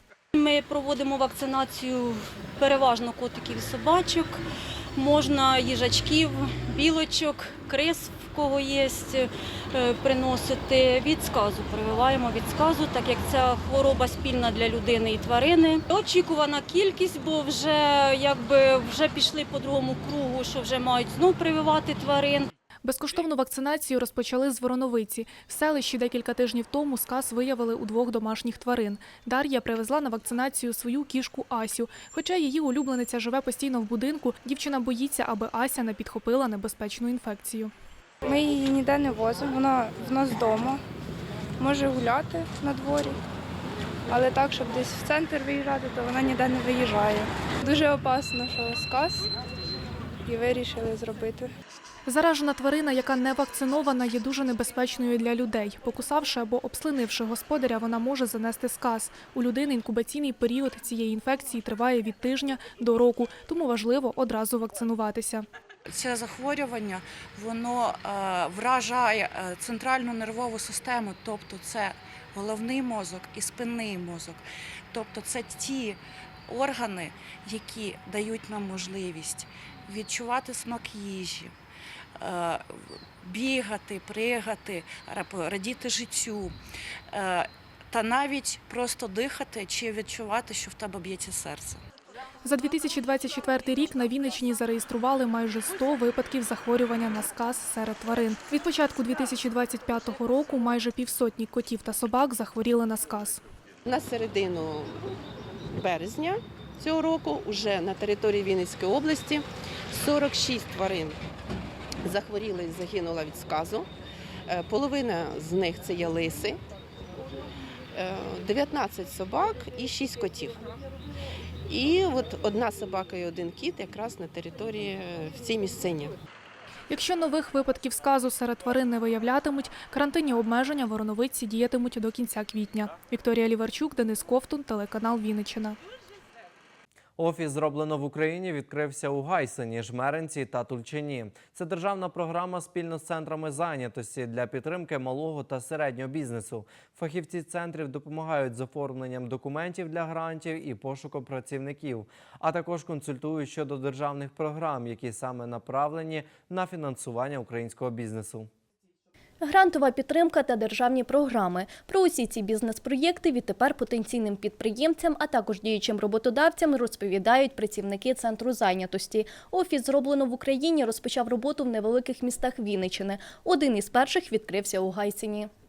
Ми проводимо вакцинацію переважно котиків і собачок. Можна їжачків, білочок, крис, в кого є, е, приносити від сказу. Прививаємо від сказу, так як ця хвороба спільна для людини і тварини. Очікувана кількість, бо вже якби вже пішли по другому кругу, що вже мають знов прививати тварин. Безкоштовну вакцинацію розпочали з Вороновиці. В селищі декілька тижнів тому сказ виявили у двох домашніх тварин. Дар'я привезла на вакцинацію свою кішку Асю. Хоча її улюблениця живе постійно в будинку, дівчина боїться, аби Ася не підхопила небезпечну інфекцію. Ми її ніде не возимо, вона в нас вдома, може гуляти на дворі. Але так, щоб десь в центр виїжджати, то вона ніде не виїжджає. Дуже опасно, що сказ, і вирішили зробити. Заражена тварина, яка не вакцинована, є дуже небезпечною для людей. Покусавши або обслинивши господаря, вона може занести сказ. У людини інкубаційний період цієї інфекції триває від тижня до року, тому важливо одразу вакцинуватися. Це захворювання воно е, вражає е, центральну нервову систему, тобто це головний мозок і спинний мозок. Тобто це ті органи, які дають нам можливість відчувати смак їжі, бігати, пригати, радіти життю. е, Та навіть просто дихати чи відчувати, що в тебе б'ється серце. За 2024 рік на Вінниччині зареєстрували майже 100 випадків захворювання на сказ серед тварин. Від початку 2025 року майже півсотні котів та собак захворіли на сказ. На середину березня цього року уже на території Вінницької області 46 тварин захворіли і загинула від сказу. Е, Половина з них це є лиси, е, 19 собак і 6 котів. І от одна собака і один кіт якраз на території е, в цій місцині. Якщо нових випадків сказу серед тварин не виявлятимуть, карантинні обмеження Вороновиці діятимуть до кінця квітня. Вікторія Ліварчук, Денис Ковтун, телеканал Вінниччина. Офіс зроблено в Україні відкрився у Гайсині, Жмеринці та Тульчині. Це державна програма спільно з центрами зайнятості для підтримки малого та середнього бізнесу. Фахівці центрів допомагають з оформленням документів для грантів і пошуком працівників, а також консультують щодо державних програм, які саме направлені на фінансування українського бізнесу. Грантова підтримка та державні програми. Про усі ці бізнес-проєкти відтепер потенційним підприємцям, а також діючим роботодавцям розповідають працівники центру зайнятості. Офіс зроблено в Україні розпочав роботу в невеликих містах Вінничини. Один із перших відкрився у Гайсині.